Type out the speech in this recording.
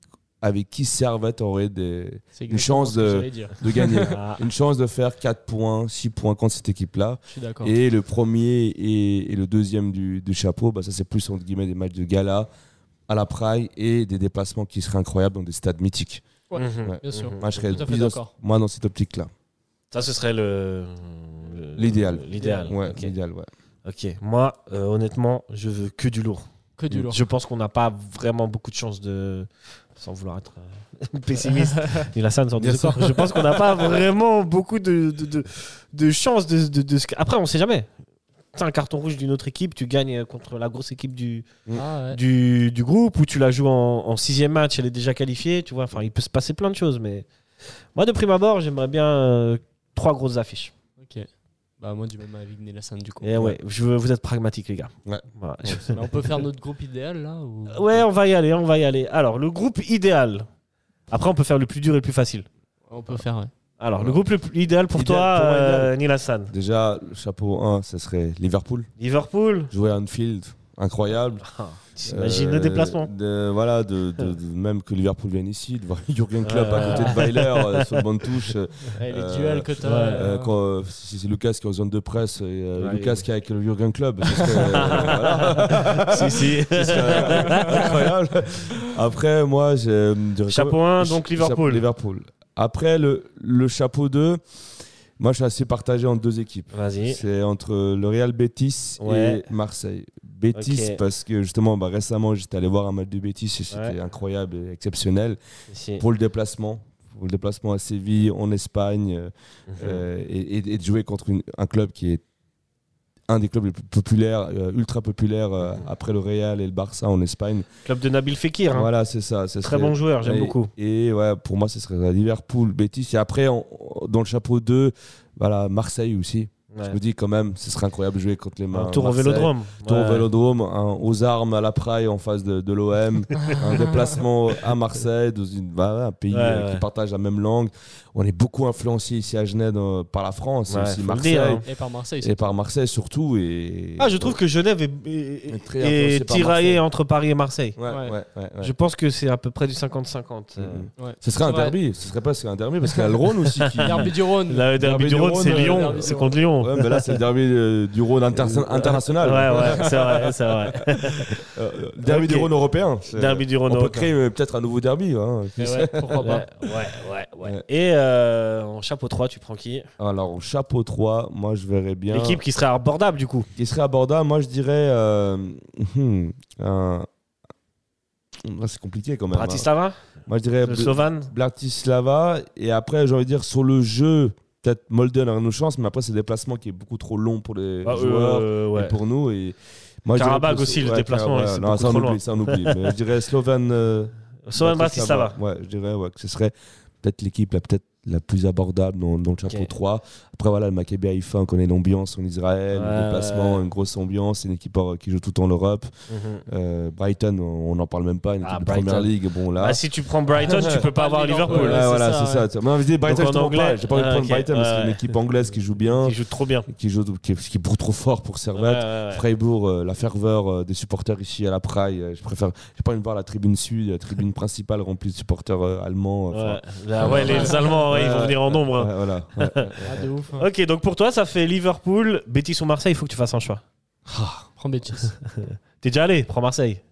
avec qui Servette aurait des- C'est une chance exactement ce que de- j'allais dire. de gagner. Ah, une chance de faire 4 points, 6 points contre cette équipe-là. Je suis d'accord. Et le premier et, et le deuxième du, du chapeau, bah ça c'est plus entre guillemets des matchs de gala à la praille et des déplacements qui seraient incroyables dans des stades mythiques. Ouais, mhm. Bien sûr. Moi, je serais Tout à fait plus dans- d'accord. Euh, moi, dans cette optique-là. Ça, ce serait le. le- L'idéal. L'idéal. Ouais, Ok. l'idéal, ouais. Ok. Moi, euh, honnêtement, je veux que du lourd. Que du lourd. Je pense qu'on n'a pas vraiment beaucoup de chances de. Sans vouloir être euh, pessimiste, il a ça une sorte de Bien sûr. corps. Je pense qu'on n'a pas vraiment beaucoup de, de, de- de chances de, de, de ce- Après, on sait jamais. T'as un carton rouge d'une autre équipe, tu gagnes euh, contre la grosse équipe du, Ah ouais. du, du groupe ou tu la joues en, en sixième match, elle est déjà qualifiée, tu vois. Enfin, il peut se passer plein de choses, mais moi, de prime abord, j'aimerais bien euh, trois grosses affiches. Ok. Bah, moi, du même avec Nélassan, du coup. Et ouais, je veux- vous êtes pragmatiques, les gars. Ouais. Voilà. Mais on peut faire notre groupe idéal là ou... Ouais, on va y aller, on va y aller. Alors, le groupe idéal. Après, on peut faire le plus dur et le plus facile. On peut faire, ouais. Alors, le groupe le plus idéal pour Idéal, toi, pour moi, idéal. euh, Neil Hassan. Déjà, le chapeau 1, ça serait Liverpool. Liverpool. Jouer à Anfield, incroyable. Ah, T'imagines Euh, le déplacement. de- Voilà, de, de- de- même que Liverpool vienne ici, de voir Jurgen Klopp à côté de Weiler euh, sur le banc de touche. euh, Ouais, les Euh, duels que t'as. ouais, Euh, euh, quand, euh, si c'est Lucas qui est en zone de presse, et, euh, Ouais, Lucas il- qui est avec le Jurgen Club, ce serait, euh, voilà. si, si. Ce serait incroyable. Après, moi, j'ai- euh, j'aurais Euh, Chapeau quand même- 1, donc Cha- Liverpool. Liverpool. Après, le, le chapeau 2, moi, je suis assez partagé entre deux équipes. Vas-y. C'est entre le Real Betis Ouais. et Marseille. Betis, Ok. parce que justement, bah, récemment, j'étais allé voir un match de Betis et c'était Ouais. incroyable et exceptionnel. Si. Pour le déplacement, pour le déplacement à Séville, en Espagne, euh, Mhm. euh, et, et- et de jouer contre une- un club qui est un des clubs les plus populaires, euh, ultra populaires euh, après le Real et le Barça en Espagne. Club de Nabil Fekir. hein. Voilà, c'est ça. ça Très serait- bon joueur, j'aime et- beaucoup. Et ouais, pour moi, ce serait Liverpool, Betis. Et après, on- on- dans le chapeau 2, voilà, Marseille aussi. Je Ouais. me dis quand même, ce serait incroyable de jouer contre les Un mains. tour au vélodrome. Tour au Ouais. Vélodrome, un- aux armes à la praille en face de, de l'OM, un déplacement à Marseille, dans une, voilà, un pays Ouais, euh, ouais. qui partage la même langue. On est beaucoup influencé ici à Genève euh, par la France, Ouais, et aussi faut le Marseille, dire, hein. Et par Marseille. et par Marseille surtout. Et, Ah, je trouve que Genève est, est- Mais très est influencé par tiraillée Marseille. entre Paris et Marseille. Ouais, Ouais. ouais, ouais, ouais. Je pense que c'est à peu près du 50-50. euh. Mhm. Ouais. Ce serait un Ouais. derby, ce serait presque un derby parce qu'il y a le Rhône aussi qui. Derby du Le Rhône. derby Derby du du Rhône, Rhône, c'est euh, Lyon. derby C'est du contre Lyon. Ouais, mais là, c'est le derby euh, du Rhône inter- Ouais, international. ouais, c'est vrai, c'est vrai. Euh, le derby Ok. du Rhône européen. c'est- Derby du Rhône On peut européen. créer euh, peut-être un nouveau derby. hein. Mais ouais, pourquoi Ouais, pas. ouais, ouais, ouais. Ouais. Et euh, en chapeau 3, tu prends qui Alors, au chapeau 3, moi, je verrais bien. L'équipe qui serait abordable du coup. qui serait abordable, moi je dirais. euh, hum, un- Ah, c'est compliqué quand même. hein. Bratislava Euh, Moi je dirais Le Bl- Slovan Bratislava. Et après, j'ai envie de dire sur le jeu, peut-être Molden aurait nos chances, mais après, c'est le déplacement qui est beaucoup trop long pour les Ah, joueurs euh, et ouais. pour nous. Et moi, je dirais Karabakh plus- aussi, le déplacement, Karabakh, c'est non, beaucoup ça, on trop loin. oublie, ça, on oublie. mais je dirais Slovan. euh, Slovan Bratislava. Ouais, je dirais ouais, que ce serait peut-être l'équipe la peut-être la plus abordable dans, dans le chapeau Ok. 3. Après, voilà, le Maccabi Haïfa, on connaît l'ambiance en Israël, Ouais, le déplacement, ouais. une grosse ambiance, c'est une équipe euh, qui joue tout en Europe. Mhm. Euh, Brighton, on n'en parle même pas, une Ah, équipe de Brighton. première ligue. Bon, là. Bah, si tu prends Brighton, tu peux pas Ah, avoir Liverpool, Liverpool. Ouais, c'est voilà, ça, c'est ça. Mais on dit Brighton, en je t'en anglais, parle. J'ai pas envie de ah, prendre ok, Brighton, mais c'est ouais. une équipe anglaise qui joue bien, Ils jouent trop bien. qui joue, qui, qui est beaucoup trop fort pour Ouais, Servette. ouais, ouais. Freiburg, euh, la ferveur euh, des supporters ici à la Praille, euh, je préfère. J'ai pas envie de voir la tribune sud, la tribune principale remplie de supporters euh, allemands. euh, Ouais. enfin, Bah, ouais, les, les Allemands, ouais, ils vont Ouais, venir en nombre. hein. ouais, voilà. Ouais. Ah, de ouf. hein. Ok, donc pour toi, ça fait Liverpool, Betis ou Marseille, il faut que tu fasses un choix. Ah. Prends Bétis. T'es déjà allé, prends Marseille.